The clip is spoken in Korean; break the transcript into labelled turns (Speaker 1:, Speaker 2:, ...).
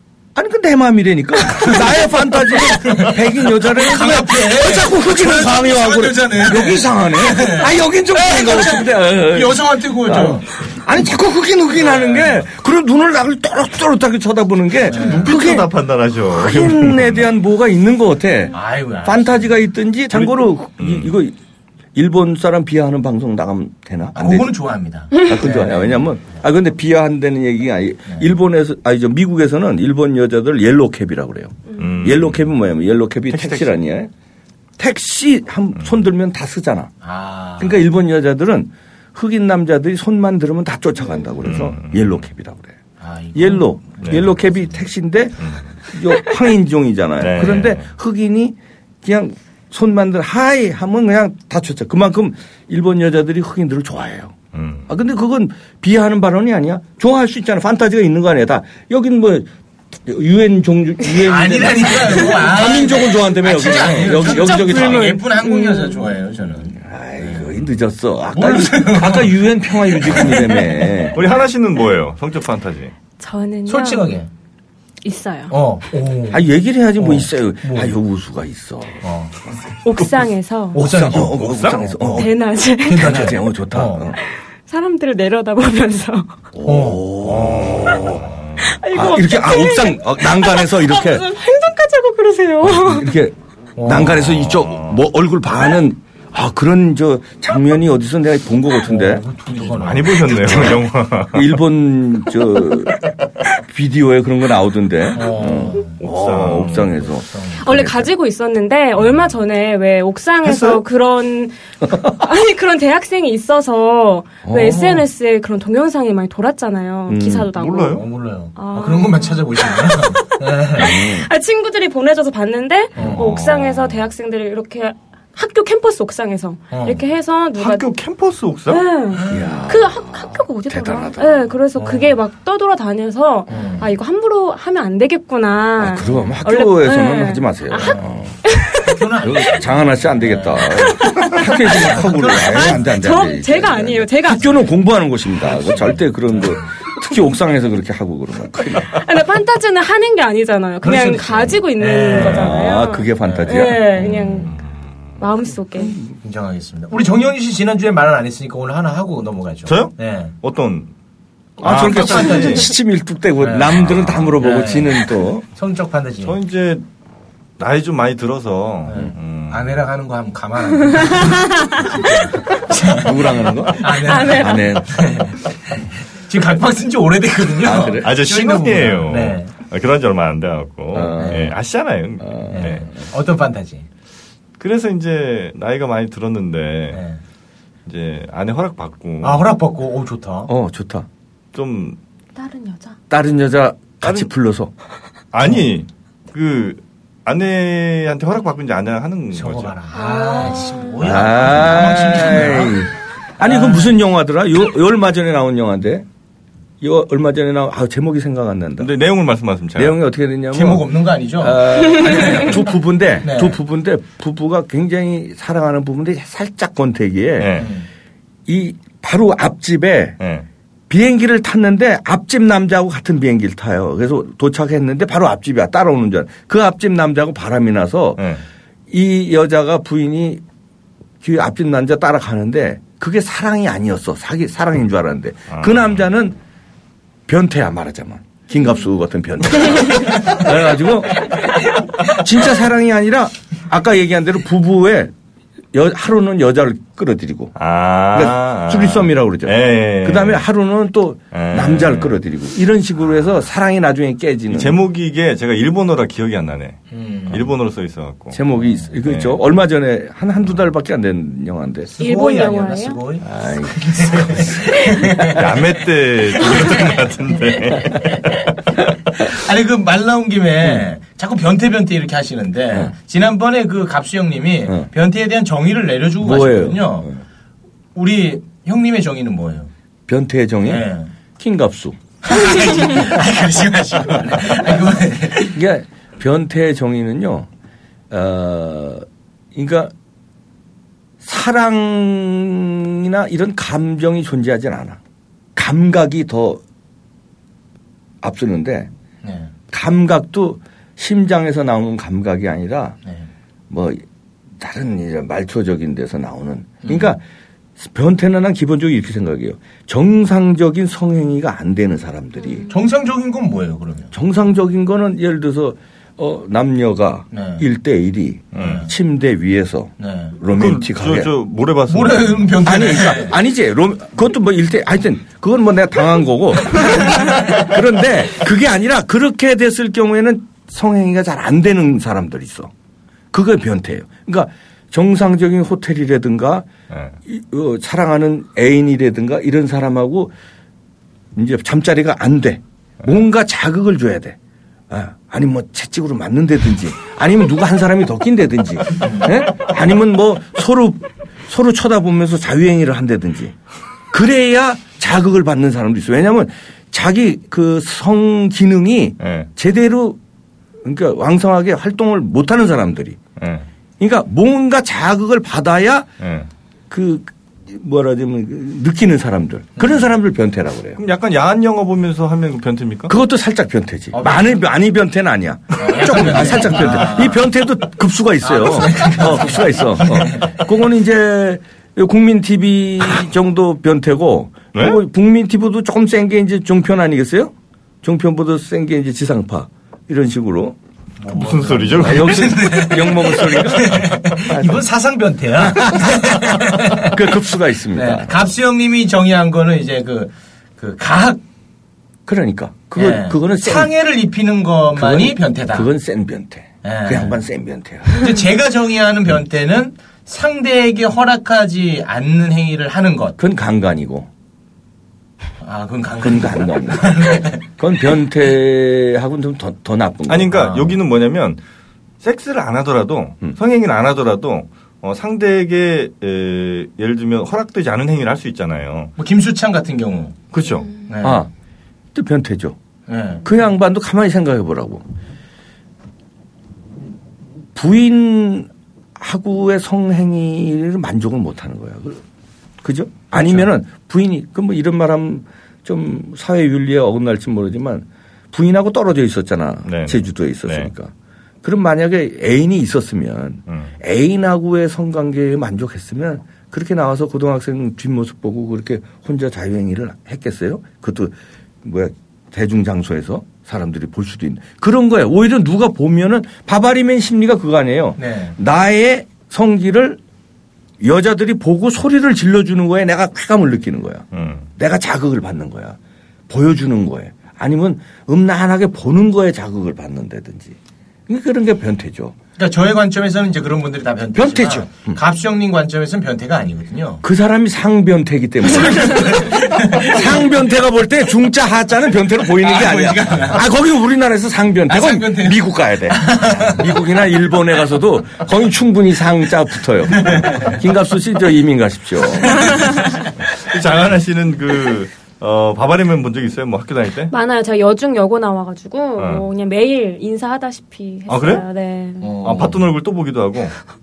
Speaker 1: 아니 그 내 마음이라니까 나의 판타지는 백인 여자를 왜 자꾸 흑인을 강요하고 그래
Speaker 2: 여자는.
Speaker 1: 여기 이상하네 아 여긴 좀 그런가 싶은데 예,
Speaker 2: 네. 여성한테 그걸
Speaker 1: 어.
Speaker 2: 좀
Speaker 1: 아니 자꾸 흑인 흑인 하는 게 그런 눈을 나를 또렷또렷하게 쳐다보는 게 그게
Speaker 3: 다 판단하죠.
Speaker 1: 흑인에 대한 뭐가 있는 것 같아
Speaker 2: 아이고야.
Speaker 1: 판타지가 있든지 참고로 음. 이, 거 일본 사람 비하하는 방송 나가면 되나?
Speaker 2: 아,
Speaker 1: 안 되지.
Speaker 2: 그거는 좋아합니다.
Speaker 1: 아, 그건 좋아요. 왜냐면 아 근데 비하한다는 얘기가 아니 일본에서 아니 저 미국에서는 일본 여자들 옐로캡이라고 그래요.
Speaker 3: 음. 예,
Speaker 1: 옐로캡은 뭐냐면 옐로캡이 음. 택시, 라 아니에요? 택시 한 손 들면 다 쓰잖아.
Speaker 2: 아.
Speaker 1: 그러니까 일본 여자들은 흑인 남자들이 손만 들으면 다 쫓아간다고 그래서 옐로캡이라고 그래. 요
Speaker 2: 아, 이거-
Speaker 1: 옐로 옐로 캡이 택시인데 요 황인종이잖아요.
Speaker 3: 네.
Speaker 1: 그런데 흑인이 그냥 손만 들 하이 하면 그냥 다 쳤죠. 그만큼 일본 여자들이 흑인들을 좋아해요.
Speaker 3: 음.
Speaker 1: 아 근데 그건 비하하는 발언이 아니야. 좋아할 수 있잖아. 판타지가 있는 거 아니야. 다 여긴 뭐 유엔 종주 유엔
Speaker 2: 아니라니까요. 아.
Speaker 1: 한민족은 좋아한다며
Speaker 2: 아,
Speaker 1: 여기
Speaker 2: 진짜 아니에요.
Speaker 1: 여기
Speaker 2: 깜짝
Speaker 1: 여기저기 다.
Speaker 2: 놀라요. 예쁜 한국 여자 좋아해요, 저는.
Speaker 1: 아이 늦었어. 아까 유-
Speaker 2: 모르세요.
Speaker 1: 아까 유엔 평화 유지군이라며.
Speaker 3: 우리 하나 씨는 뭐예요? 성적 판타지.
Speaker 4: 저는요.
Speaker 2: 솔직하게.
Speaker 4: 있어요.
Speaker 2: 어. 오.
Speaker 1: 아 얘기를 해야지 뭐 있어요. 아 여기 우수가 있어.
Speaker 4: 옥상에서
Speaker 2: 옥상.
Speaker 1: 어, 어, 옥상에서. 어, 어.
Speaker 4: 대낮에
Speaker 1: 괜찮지? 어, 좋다.
Speaker 2: 어.
Speaker 1: 어.
Speaker 4: 사람들을 내려다보면서 이거
Speaker 1: 아, 이렇게, 아,
Speaker 4: 어떡해.
Speaker 1: 옥상, 어, 난간에서 이렇게,
Speaker 4: 아, 무슨 행동까지 하고 그러세요.
Speaker 1: 이렇게,
Speaker 2: 어.
Speaker 1: 난간에서 이쪽, 뭐, 얼굴 반은, 아, 그런, 저, 장면이 어디서 내가 본 것 같은데.
Speaker 3: 많이 보셨네요, 영화.
Speaker 1: 일본, 저, 비디오에 그런 거 나오던데. 어. 어, 옥상에서.
Speaker 4: 아, 원래 가지고 있었는데 얼마 전에 왜 옥상에서
Speaker 3: 했어요?
Speaker 4: 그런 아니 그런 대학생이 있어서 왜 SNS에 그런 동영상이 많이 돌았잖아요
Speaker 1: 음,
Speaker 4: 기사도 나고
Speaker 3: 몰라요?
Speaker 2: 어, 몰라요.
Speaker 4: 아.
Speaker 2: 아, 그런 것만 찾아보시나요?
Speaker 4: 아, 친구들이 보내줘서 봤는데 뭐 옥상에서 대학생들이 이렇게 학교 캠퍼스 옥상에서
Speaker 2: 어.
Speaker 4: 이렇게 해서 누가
Speaker 3: 학교 캠퍼스 옥상?
Speaker 4: 네.
Speaker 1: 이야.
Speaker 4: 그 학, 학교가 어디더라?
Speaker 1: 대단하다.
Speaker 4: 네, 그래서 그게 막 떠돌아다녀서 아 이거 함부로 하면 안 되겠구나.
Speaker 1: 아, 그럼
Speaker 4: 원래-
Speaker 1: 학교에서는
Speaker 4: 네.
Speaker 1: 하지 마세요. 어. 이거 장하나 씨 안 되겠다. 학교에서 막 하고 그래. 아유, 안 돼, 안 돼. 안 돼.
Speaker 4: 저 제가 아니에요. 제가
Speaker 1: 학교는 공부하는 곳입니다. 그거 절대 그런 거. 특히 옥상에서 그렇게 하고 그러면 큰일 나.
Speaker 4: 근데 판타지는 하는 게
Speaker 2: 그럴
Speaker 4: 아니잖아요. 그냥
Speaker 2: 수도 있어요.
Speaker 4: 가지고 있는
Speaker 2: 네.
Speaker 4: 거잖아요.
Speaker 1: 아, 그게 판타지야?
Speaker 4: 네, 그냥 마음속에.
Speaker 2: 인정하겠습니다. 우리 정영희 씨 지난주에 말은 안 했으니까 오늘 하나 하고 넘어가죠.
Speaker 3: 저요?
Speaker 2: 네.
Speaker 3: 어떤?
Speaker 1: 아, 저렇게
Speaker 2: 깜짝 놀랐지.
Speaker 1: 시치밀뚝대고
Speaker 2: 네.
Speaker 1: 남들은 다 물어보고
Speaker 2: 네.
Speaker 1: 지는 또.
Speaker 2: 성적 판타지.
Speaker 3: 저 이제 나이 좀 많이 들어서
Speaker 2: 네.
Speaker 3: 음,
Speaker 2: 아내랑 하는 거 하면 가만 안 둬요.
Speaker 1: 누구랑 하는 거?
Speaker 2: 아내랑. 네.
Speaker 1: 아내.
Speaker 2: 지금 각방 쓴 지 오래됐거든요.
Speaker 1: 아, 그래?
Speaker 3: 아저 신혼이에요.
Speaker 2: 네.
Speaker 3: 아, 그런 지 얼마 안 돼갖고
Speaker 1: 아.
Speaker 3: 예, 아시잖아요.
Speaker 1: 아.
Speaker 3: 예.
Speaker 2: 어떤 판타지?
Speaker 3: 그래서 이제 나이가 많이 들었는데
Speaker 2: 네.
Speaker 3: 이제 아내 허락 받고
Speaker 2: 아, 허락받고, 오, 좋다.
Speaker 1: 어, 좋다.
Speaker 3: 좀
Speaker 4: 다른 여자.
Speaker 1: 다른 여자 같이
Speaker 3: 다른-
Speaker 1: 불러서.
Speaker 3: 아니 그 아내한테 허락 받고 이제 아내랑 하는
Speaker 2: 저거
Speaker 3: 거죠.
Speaker 2: 봐라. 아, 씨, 뭐야.
Speaker 1: 아, 뭐.
Speaker 2: 나만 챙기는 거야?
Speaker 3: 아.
Speaker 1: 아니, 그 무슨 영화더라? 요, 요 얼마 전에 나온 영화인데. 이거 얼마 전에 나온 아 제목이 생각 안 난다.
Speaker 3: 근데 내용을 말씀하시면 제가.
Speaker 1: 내용이 어떻게 되냐면
Speaker 3: 제목 없는
Speaker 2: 거 아니죠?
Speaker 1: 아, 아니, 두 부부인데
Speaker 2: 네.
Speaker 1: 두 부부인데 부부가 굉장히 사랑하는 부부인데 살짝
Speaker 3: 예,
Speaker 1: 권태기에
Speaker 3: 네.
Speaker 1: 이 바로 앞집에
Speaker 3: 예,
Speaker 1: 비행기를 탔는데 앞집 남자하고 같은 비행기를 타요. 그래서 도착했는데 바로 앞집이야. 따라오는 줄. 알아. 그 앞집 남자하고 바람이
Speaker 3: 네.
Speaker 1: 나서
Speaker 3: 예.
Speaker 1: 이 여자가 부인이 뒤에 앞집 남자 따라가는데 그게 사랑이 아니었어. 사기 사랑인 줄 알았는데
Speaker 3: 아.
Speaker 1: 그 남자는 변태야 말하자면 김갑수 같은 변태. 그래가지고 진짜 사랑이 아니라 아까 얘기한 대로 부부의 여- 하루는 여자를 끌어들이고 그러니까 수리썸이라고 그러죠.
Speaker 3: 아. 예, 예.
Speaker 1: 그다음에 하루는 또 남자를 끌어들이고 이런 식으로 해서 사랑이 나중에 깨지는
Speaker 3: 제목이 이게 제가 일본어라 기억이 안 나네.
Speaker 2: 음.
Speaker 3: 일본어로 써 있어갖고.
Speaker 1: 음. 제목이 있- 이거 있죠.
Speaker 3: 예.
Speaker 1: 얼마 전에 한 한두 달밖에 안 된 영화인데.
Speaker 4: 일본 영화예요?
Speaker 1: 아이,
Speaker 3: 그 야매 때 들었던 것 같은데.
Speaker 2: 아니 그 말 나온
Speaker 1: 음.
Speaker 2: 김에 자꾸 변태 변태 이렇게 하시는데 지난번에 그 갑수 형님이 변태에 대한 정의를 내려주고
Speaker 1: 음. 뭐예요? 음.
Speaker 2: 가셨거든요. 우리 형님의 정의는 뭐예요?
Speaker 1: 변태의 정의
Speaker 2: 네.
Speaker 1: 킹갑수. 이게 변태의 정의는요. 어, 그러니까 사랑이나 이런 감정이 존재하진 않아. 감각이 더 앞서는데
Speaker 2: 네.
Speaker 1: 감각도 심장에서 나오는 감각이 아니라
Speaker 2: 네.
Speaker 1: 뭐 다른 이제 말초적인 데서 나오는 그러니까 변태는 난 기본적으로 이렇게 생각해요. 정상적인 성행위가 안 되는
Speaker 2: 음.
Speaker 1: 사람들이
Speaker 2: 정상적인 건 뭐예요, 그러면?
Speaker 1: 정상적인 거는 예를 들어서 어, 남녀가
Speaker 2: 네.
Speaker 1: 일 1대1이 침대 위에서
Speaker 2: 네.
Speaker 1: 로맨틱하게
Speaker 3: 네. 그, 저, 저 모래밭은
Speaker 1: 모래는
Speaker 2: 변태네.
Speaker 1: 아니 그러니까 아니지 로, 그것도 뭐 일대 하여튼 그건 뭐 내가 당한 거고 그런데 그게 아니라 그렇게 됐을 경우에는 성행위가 잘 안 되는 사람들 있어 그게 변태예요 그러니까 정상적인 호텔이라든가 이, 어, 사랑하는 애인이라든가 이런 사람하고 이제 잠자리가 안 돼. 뭔가 자극을 줘야 돼. 아, 아니면 뭐 채찍으로 맞는다든지 아니면 누가 한 사람이 더 낀다든지 예? 아니면 뭐 서로 서로 쳐다보면서 자유행위를 한다든지 그래야 자극을 받는 사람도 있어. 요 왜냐하면 자기 그 성 기능이 제대로 그러니까 왕성하게 활동을 못하는 사람들이 그러니까 뭔가 자극을 받아야
Speaker 3: 예.
Speaker 1: 그 뭐라 하자면 그 느끼는 사람들 그런 사람들 변태라고 그래요.
Speaker 3: 그럼 약간 야한 영화 보면서 하면 그 변태입니까?
Speaker 1: 그것도 살짝 변태지. 많이 많이 변태는 아니야. 조금 아, 살짝 변태. 이 변태도 급수가 있어요. 어, 급수가 있어. 어. 그거는 이제 국민 TV 정도 변태고 그거 국민 TV도 조금 센 게 이제 종편 아니겠어요? 종편보다 센 게 이제 지상파 이런 식으로.
Speaker 3: 무슨 소리죠?
Speaker 1: 아, 역시 욕먹을 소리가.
Speaker 2: 이건 사상 변태야.
Speaker 1: 그 급수가 있습니다.
Speaker 2: 네. 갑수 형님이 정의한 거는 이제 그, 그 가학.
Speaker 1: 그러니까. 그거- 그거는
Speaker 2: 네.
Speaker 1: 센-
Speaker 2: 상해를 입히는 것만이 변태다.
Speaker 1: 그건 센 변태.
Speaker 2: 예.
Speaker 1: 그 양반 센 변태야.
Speaker 2: 근데 제가 정의하는 변태는 상대에게 허락하지 않는 행위를 하는 것.
Speaker 1: 그건 강간이고.
Speaker 2: 아, 그건 강간.
Speaker 1: 그건 강간. 그건 변태하고는 좀 더, 더 나쁜 거.
Speaker 3: 아니, 그러니까 여기는 뭐냐면 섹스를 안 하더라도
Speaker 1: 음.
Speaker 3: 성행위는 안 하더라도 어, 상대에게 에, 예를 들면 허락되지 않은 행위를 할 수 있잖아요.
Speaker 2: 뭐 김수창 같은 경우.
Speaker 3: 그렇죠.
Speaker 1: 아, 또 변태죠.
Speaker 2: 네.
Speaker 1: 그 양반도 가만히 생각해 보라고. 부인하고의 성행위를 만족을 못 하는 거야. 그-
Speaker 2: 그렇죠.
Speaker 1: 그죠? 아니면은 부인이, 그 뭐 이런 말 하면 좀 사회 윤리에 어긋날지 모르지만 부인하고 떨어져 있었잖아.
Speaker 3: 네.
Speaker 1: 제주도에 있었으니까. 그럼 만약에 애인이 있었으면 애인하고의 성관계에 만족했으면 그렇게 나와서 고등학생 뒷모습 보고 그렇게 혼자 자유행위를 했겠어요? 그것도 뭐야 대중 장소에서 사람들이 볼 수도 있는 그런 거예요. 오히려 누가 보면은 바바리맨 심리가 그거 아니에요.
Speaker 2: 네.
Speaker 1: 나의 성질을 여자들이 보고 소리를 질러주는 거에 내가 쾌감을 느끼는 거야.
Speaker 2: 음.
Speaker 1: 내가 자극을 받는 거야. 보여주는 거에 아니면 음란하게 보는 거에 자극을 받는다든지 그런 게 변태죠.
Speaker 2: 그러니까 저의 관점에서는 이제 그런 분들이 다 변태지만
Speaker 1: 변태죠. 음.
Speaker 2: 갑수 형님 관점에서는 변태가 아니거든요.
Speaker 1: 그 사람이 상변태이기 때문에 상변태가 볼 때 중자 하자는 변태로 보이는 게
Speaker 2: 아,
Speaker 1: 아니야.
Speaker 2: 보이지가 아, 않아.
Speaker 1: 아 거기 우리나라에서 상변태가 미국 가야 돼. 미국이나 일본에 가서도 거긴 충분히 상자 붙어요. 김갑수 씨 저 이민 가십시오.
Speaker 3: 장하나 씨는 그 어, 바바리맨 본 적 있어요? 뭐 학교 다닐 때?
Speaker 4: 많아요. 제가 여중 여고 나와가지고
Speaker 3: 어.
Speaker 4: 뭐 그냥 매일 인사하다시피 했어요.
Speaker 3: 아, 그래?
Speaker 4: 네.
Speaker 1: 어.
Speaker 3: 아, 봤던 얼굴 또 보기도 하고.